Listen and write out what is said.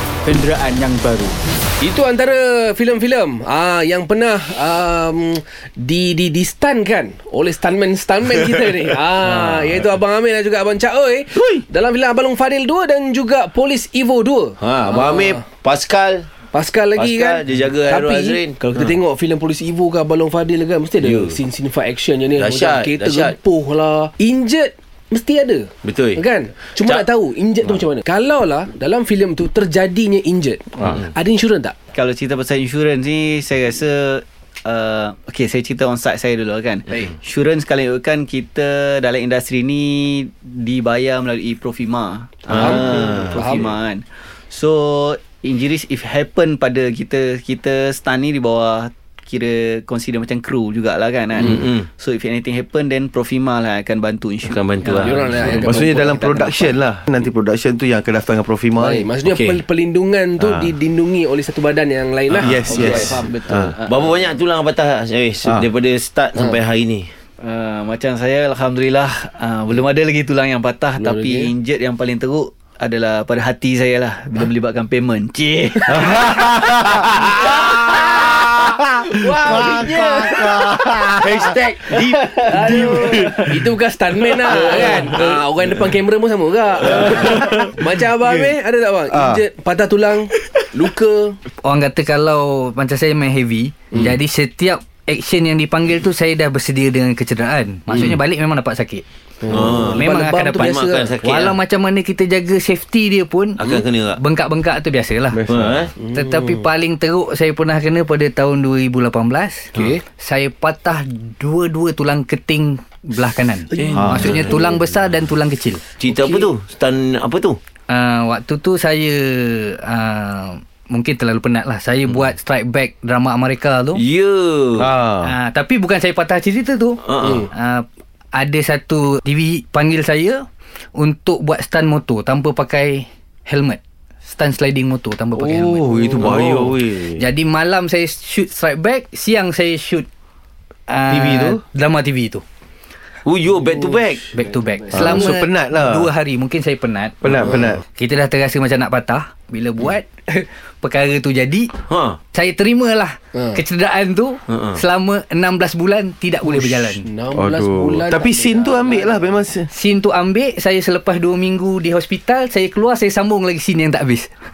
Kenderaan yang baru Itu antara filem-filem ah yang pernah um, di di di stunkan oleh stuntman stuntman kita ni. Ah iaitu abang Amir dan juga abang Cak Oi dalam filem Abang Long Fadil 2 dan juga Polis Evo Ah, 2. Ha. Ha, Abang Amir, Pascal. Pascal lagi kan Pascal, dia jaga Hairul Tapi Azrin. Ah. Kalau kita ha. tengok filem Polis Evo ke Abang Long Fadil kan Mesti ada Ya. scene-scene fight action je ni Dahsyat, Macam Kereta dahsyat. gempuh lah Injured Mesti ada Betul. Kan Cuma Cak- Ah. nak tahu Injured tu macam mana Kalau lah Dalam filem tu Terjadinya injured Ah. Ada insurans tak? Kalau cerita pasal insurans ni Saya rasa uh, Okay saya cerita on site saya dulu kan Baik. Insurans kalau ikutkan Kita dalam industri ni Dibayar melalui Profima ah, Profima kan So Injuries if happen pada kita Kita stun ni di bawah Kira consider macam crew jugalah kan, kan? Mm-mm. So if anything happen Then Profima lah akan bantu insurans Akan bantu lah. Diorang lah yang akan Maksudnya dalam kita akan production lah Nanti production tu Yang akan datang dengan Profima Baik, ni maksudnya Okey. okay. pelindungan tu Ah. dilindungi oleh satu badan yang lain lah. Yes, Okey, yes. Faham betul. Ah. Berapa banyak tulang patah eh, ha. Ah. daripada start sampai hari ni? Uh, macam saya Alhamdulillah uh, Belum ada lagi tulang yang Belum patah belum Tapi lagi. lagi. injured yang paling teruk Adalah pada hati saya lah Bila melibatkan payment Cik Wow, Hashtag deep. Aduh. Itu bukan stuntman lah kan. Ah, orang depan kamera pun sama juga. Macam abang Amir, ada tak bang? Ah. Injet, patah tulang, luka. orang kata kalau macam saya main heavy hmm. jadi setiap action yang dipanggil tu saya dah bersedia dengan kecederaan maksudnya hmm. balik memang dapat sakit Ah. memang Lebam-lebam akan tu dapat biasa Memang akan lah. sakit walau lah. macam mana kita jaga safety dia pun Akan Hmm? kena tak? bengkak-bengkak tu biasalah Ha, lah. eh? tetapi paling teruk saya pernah kena pada tahun 2018 Okey. saya patah dua-dua tulang keting belah kanan Ha. maksudnya tulang besar dan tulang kecil Cerita apa tu? Stun apa tu? uh, waktu tu saya uh, mungkin terlalu penat lah. Saya hmm. buat strike back drama Amerika tu. Ya. Yeah. ha. Uh, tapi bukan saya patah hati cerita tu. Ah. Uh-uh. Uh, ada satu TV panggil saya untuk buat stunt motor tanpa pakai helmet. Stunt sliding motor tanpa pakai helmet. Oh itu bahaya oh. weh Jadi malam saya shoot strike back, siang saya shoot uh, TV tu? Drama TV tu. Oh, you back to back. Back to back. Selama Ah, so penat lah. dua hari mungkin saya penat. Penat penat Kita dah terasa macam nak patah Bila buat Perkara tu jadi Ha. Saya terimalah uh. Ha. Kecederaan tu Ha, ha. Selama 16 bulan Tidak boleh berjalan 16 Aduh bulan. Tapi tak scene tu boleh ambil lah Memang se- Scene tu ambil Saya selepas 2 minggu di hospital Saya keluar Saya sambung lagi scene yang tak habis